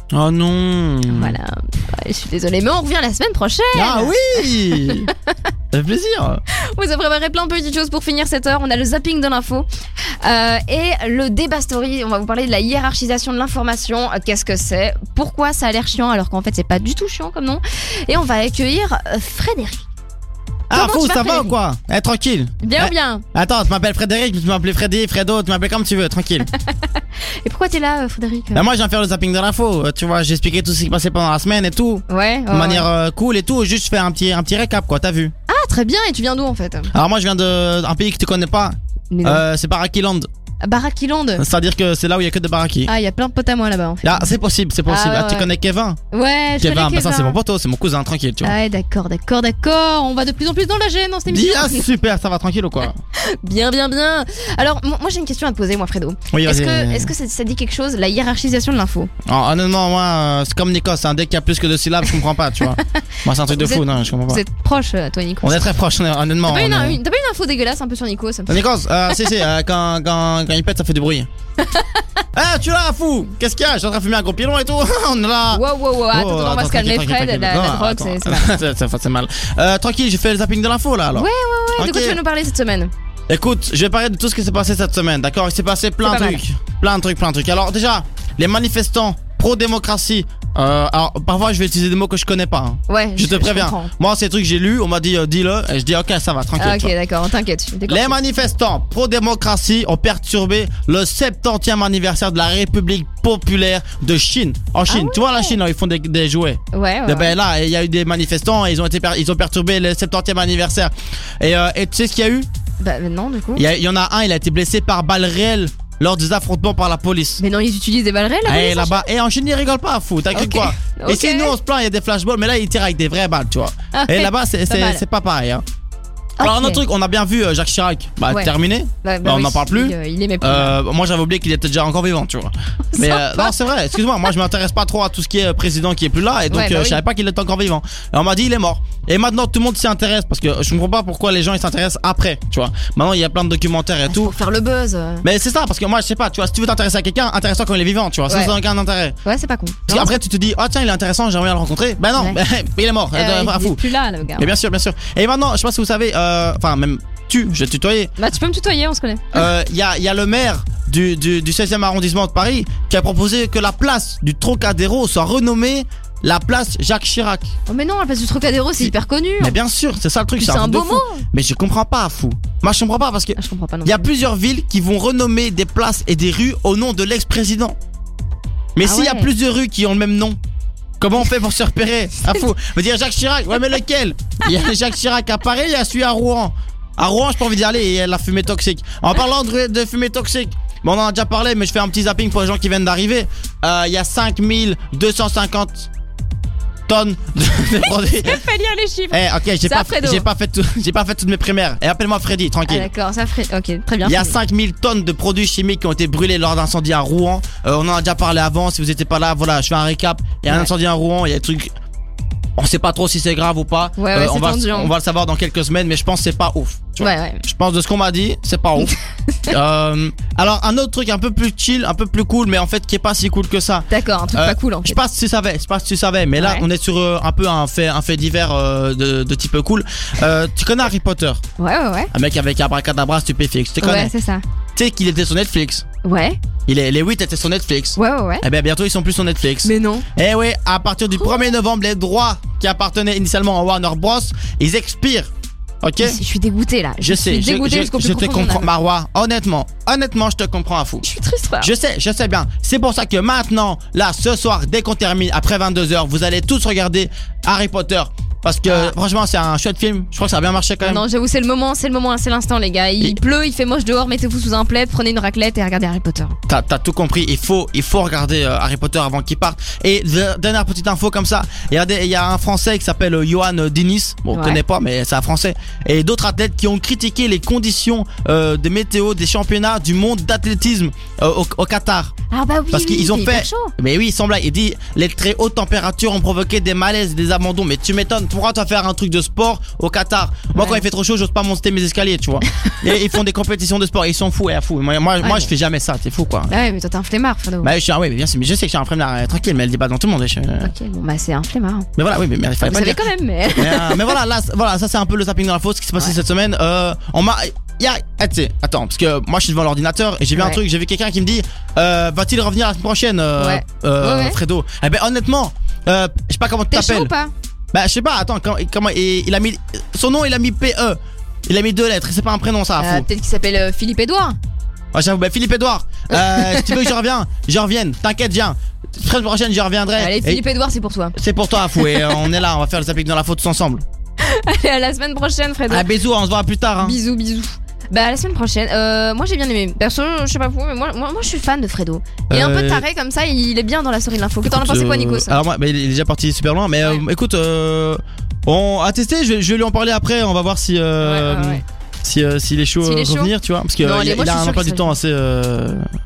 Oh non Voilà. Ouais, je suis désolée, mais on revient la semaine prochaine. Ah oui Ça fait plaisir On vous a préparé plein de petites choses pour finir cette heure. On a le zapping de l'info. Euh, et le débat story, on va vous parler de la hiérarchisation de l'information. Euh, Qu'est-ce que c'est Pourquoi ça a l'air chiant alors qu'en fait c'est pas du tout chiant comme nom Et on va accueillir euh, Frédéric. Ah, Comment fou, tu ça va m'appelles ou quoi Eh, tranquille Bien Eh, ou bien Attends, tu m'appelles Frédéric, tu m'appelles Freddy, Fredo, tu m'appelles comme tu veux, tranquille. Et pourquoi t'es là, euh, Frédéric bah, moi, je viens faire le zapping de l'info, euh, tu vois, j'ai expliqué tout ce qui passait pendant la semaine et tout. Ouais. ouais, De manière euh, cool et tout, juste je fais un petit, un petit récap, quoi, t'as vu. ouais. Ah, très bien. Et tu viens d'où en fait Alors, moi, je viens de- d'un pays que tu connais pas, Mais non. euh, c'est Barakiland. Barakiland. C'est-à-dire que c'est là où il y a que des baraki. Ah, il y a plein de potes à moi là-bas en fait. Ah, c'est possible, c'est possible. Ah, Ah, ouais, tu ouais. connais Kevin Ouais, je connais bah, ça, c'est Kevin. mon poteau, c'est mon cousin, tranquille, tu vois. Ah ouais, d'accord, d'accord, d'accord. On va de plus en plus dans la gêne dans cette Dis, émission. ah, super, ça va tranquille ou quoi Bien, bien, bien. Alors, moi moi, j'ai une question à te poser, moi, Fredo. Oui, Est-ce vas-y. que, est-ce que ça, ça dit quelque chose, la hiérarchisation de l'info Ah, ah, non, non, moi, euh, c'est comme Nikos, hein, dès qu'il y a plus que deux syllabes, je comprends pas, tu vois. moi, c'est un truc de Vous fou, non, je comprends Vous pas. êtes proche, euh, toi, Nico On est très proches, on est- honnêtement. T'as pas, on une, est- une- t'as pas une info dégueulasse un peu sur Nico ça me- Euh, Nikos, euh, si, si, euh, quand, quand, quand il pète, ça fait du bruit. Ah, tu l'as, fou Qu'est-ce qu'il y a Je suis en train de fumer un gros pilon et tout, on est là Oh, Wow, wow, wow, bah, attends, attends, on va se calmer, Fred. La, la drogue, c'est c'est mal. c'est mal. c'est mal. Euh, tranquille, j'ai fait le zapping de l'info là alors. Ouais, Ouais, De quoi Ok. tu vas nous parler cette semaine Écoute, je vais parler de tout ce qui s'est passé cette semaine, d'accord Il s'est passé plein C'est de pas mal. trucs. Plein de trucs, plein de trucs. Alors déjà, les manifestants pro-démocratie. euh, alors parfois je vais utiliser des mots que je connais pas. hein. Ouais, Je te préviens. comprends. Moi, c'est des trucs que j'ai lu, on m'a dit euh, dis-le, et je dis ok, ça va, tranquille. Ah, tu ok, vois. d'accord, t'inquiète. je suis décortique. Les manifestants pro-démocratie ont perturbé le 70e anniversaire de la République populaire de Chine. En Chine, tu vois la Chine, là, ils font des, des jouets. Ouais, Ah ouais. Eh ben là, il y a eu des manifestants, et ils ont été, per- ils ont perturbé le 70e anniversaire. Et, euh, et tu sais ce qu'il y a eu Bah, mais non, du coup. il y, a- il y en a un, il a été blessé par balle réelle lors des affrontements par la police. Mais non, ils utilisent des balles réelles Eh, là là-bas, et en Chine, ils rigolent pas, fou, t'as cru Ok. quoi Ok. Et si nous, on se plaint, il y a des flashballs, mais là, ils tirent avec des vraies balles, tu vois. Ah, Et ouais. là-bas, c'est Pas c'est- mal. c'est pas pareil. Hein. Alors, un Ok. autre truc, on a bien vu euh, Jacques Chirac, bah, Ouais. terminé. Bah, bah Bah, on oui, n'en parle plus. Il, euh, il aimait plus. Euh, moi, j'avais oublié qu'il était déjà encore vivant, tu vois. Mais euh, non, c'est vrai, excuse-moi, moi, je m'intéresse pas trop à tout ce qui est euh, président qui est plus là, et donc Ouais, bah euh, oui. je savais pas qu'il était encore vivant. Et on m'a dit, il est mort. Et maintenant, tout le monde s'y intéresse, parce que je comprends pas pourquoi les gens ils s'intéressent après, tu vois. Maintenant, il y a plein de documentaires et Ah, c'est tout. Pour faire le buzz. euh. Mais c'est ça, parce que moi, je sais pas, tu vois, si tu veux t'intéresser à quelqu'un, intéresse-toi quand il est vivant, tu vois, Ouais. sans aucun intérêt. Ouais, c'est pas con. Parce qu'après, tu te dis, ah tiens, il est intéressant, j'aimerais bien le rencontrer. Ben non, Ouais. il est mort, Euh, euh, pas il est fou. plus là, le gars. Mais bien sûr, bien sûr. Et maintenant, je sais pas si vous savez, euh, enfin, même tu, je vais te tutoyer, Bah, tu peux me tutoyer, on se connaît. Euh, il y, a, il y a le maire du, du, du 16e arrondissement de Paris qui a proposé que la place du Trocadéro soit renommée la place Jacques Chirac. Oh, mais non, la place du Trocadéro, c'est Si. hyper connu. Mais bien sûr, c'est ça le truc, Puis c'est c'est un, un truc de beau fou. mot. Mais je comprends pas, fou. Moi, je comprends pas parce que Ah, Je comprends pas non Il y a plus. plusieurs villes qui vont renommer des places et des rues au nom de l'ex-président. Mais Ah s'il y a ouais. plus de rues qui ont le même nom, comment on fait pour se repérer Ah fou Me dire Jacques Chirac, ouais mais lequel Il y a Jacques Chirac à Paris, il y a celui à Rouen. À Rouen, j'ai pas envie d'y aller, il y a la fumée toxique. En parlant de, de fumée toxique, bon, on en a déjà parlé, mais je fais un petit zapping pour les gens qui viennent d'arriver. Euh, Il y a 5250 tonnes de, de produits. pas lire les chiffres. Eh, ok, j'ai Ça, pas, Fredo. j'ai pas, fait tout- j'ai pas fait toutes mes primaires. Et appelle-moi Freddy, Ah, tranquille. d'accord, ça ferait. Ok, très bien. Eh, Il y a 5000 tonnes de produits chimiques qui ont été brûlés lors d'incendies à Rouen. Euh, on en a déjà parlé avant, si vous n'étiez pas là, voilà, je fais un récap. Il y a un Ouais. incendie à Rouen, il y a des trucs... On sait pas trop si c'est grave ou pas. Euh, Ouais, ouais, c'est on, va, tendu, hein. on va le savoir dans quelques semaines, mais je pense que c'est pas ouf. tu vois. Ouais, ouais. Je pense de ce qu'on m'a dit, c'est pas ouf. Euh, alors un autre truc un peu plus chill, un peu plus cool, mais en fait qui est pas si cool que ça. D'accord, un truc Euh, pas cool en Je sais fait. pas si tu savais, je sais pas si tu savais, mais là Ouais. on est sur euh, un peu un fait, un fait divers euh, de, de type cool. Euh, tu connais Harry Potter, Ouais, ouais, ouais. un mec avec abracadabra stupéfixe, tu connais Ouais, c'est ça. tu sais qu'il était sur Netflix. Ouais, Il est, les 8 étaient sur Netflix. ouais, ouais, ouais. Eh bien, bientôt ils sont plus sur Netflix. Mais non. Eh oui, à partir du 1er novembre, les droits qui appartenaient initialement à Warner Bros, ils expirent. Ok Je suis- je suis dégoûtée là. Je sais, suis je, dégoûtée je- parce qu'on je peut te comprendre comprends, mon âme. Marois. Honnêtement, honnêtement, je te comprends à fou. Je suis triste, frère. Je sais, je sais bien. C'est pour ça que maintenant, là, ce soir, dès qu'on termine, après 22h, vous allez tous regarder Harry Potter. Parce que, Ah. franchement, c'est un chouette film. Je crois que ça a bien marché quand même. Non, j'avoue, c'est le moment, c'est le moment, c'est l'instant, les gars. Il Et- pleut, il fait moche dehors, mettez-vous sous un plaid, prenez une raclette et regardez Harry Potter. T'as t'as tout compris, il faut, il faut regarder euh, Harry Potter avant qu'il parte. Et de- dernière petite info comme ça, il y a, des- il y a un Français qui s'appelle euh, Johan euh, Diniz, bon, on Ouais. connaît pas, mais c'est un Français, et d'autres athlètes qui ont critiqué les conditions euh, de météo des championnats du monde d'athlétisme euh, au, au Qatar. Ah bah oui, Parce oui, qu'ils ont c'est hyper fait- chaud. Mais oui, il semble, il dit, les très hautes températures ont provoqué des malaises, des abandons, mais tu m'étonnes, pourras toi faire un truc de sport au Qatar Moi Ouais. quand il fait trop chaud, j'ose pas monter mes escaliers, tu vois. et ils font des compétitions de sport, et ils sont fous, et à fou. Moi, moi, moi, Ouais. je fais jamais ça, t'es fou quoi. Ah ouais, mais toi t'es un flemmard, Fredo. Bah je suis un, ouais, mais bien sûr, mais je sais que je suis un flemmard euh, tranquille, mais elle dit pas dans tout le monde. je- euh, Ok, bon, bah c'est un flemmard. Mais voilà, oui, mais, mais il fallait Vous pas le savez dire. quand même, Ah, mais. Mais, euh, mais voilà, là, c- voilà, ça c'est un peu le zapping dans la fosse qui s'est passé Ouais. cette semaine. Euh, on m'a, y a, ah, tu sais, attends, parce que moi je suis devant l'ordinateur et j'ai vu un Ouais. truc, j'ai vu quelqu'un qui me dit, euh, va-t-il revenir la semaine prochaine, euh, Ouais. euh, Ouais, ouais. Fredo Eh ben honnêtement, euh, je sais pas comment tu T'es chaud t'appelles. ou pas Bah je sais pas, attends, comment, comment et, il a mis son nom, il a mis PE. Il a mis deux lettres, et c'est pas un prénom ça, Euh, à fou. Peut-être qu'il s'appelle euh, Philippe Edouard. Ouais, j'avoue, bah Philippe Edouard, euh, si tu veux que je revienne, je revienne, t'inquiète, viens. Semaine prochaine, je reviendrai. Allez, Et Philippe Edouard, c'est pour toi. C'est pour toi, à fou, et euh, on est là, on va faire le zapping dans la faute tous ensemble. Allez, à la semaine prochaine, Fredo. Ah, bisous, on se voit plus tard. Hein. Bisous, bisous. Bah, à la semaine prochaine. Euh, moi, j'ai bien aimé. Perso, je sais pas vous, mais moi, moi, moi, je suis fan de Fredo. Il est un peu Euh, taré comme ça, il est bien dans la story de l'info. T'en as pensé quoi, Euh, Nico ça Alors moi, bah, il est déjà parti super loin, mais euh, écoute, euh, on à tester. Je vais, je vais lui en parler après. On va voir si euh, Ouais, ouais, ouais. si euh, s'il est chaud S'il euh, est chaud. revenir, tu vois, parce que Non, euh, allez, il, moi, il je a suis un sûre emploi qu'il du temps assez. euh,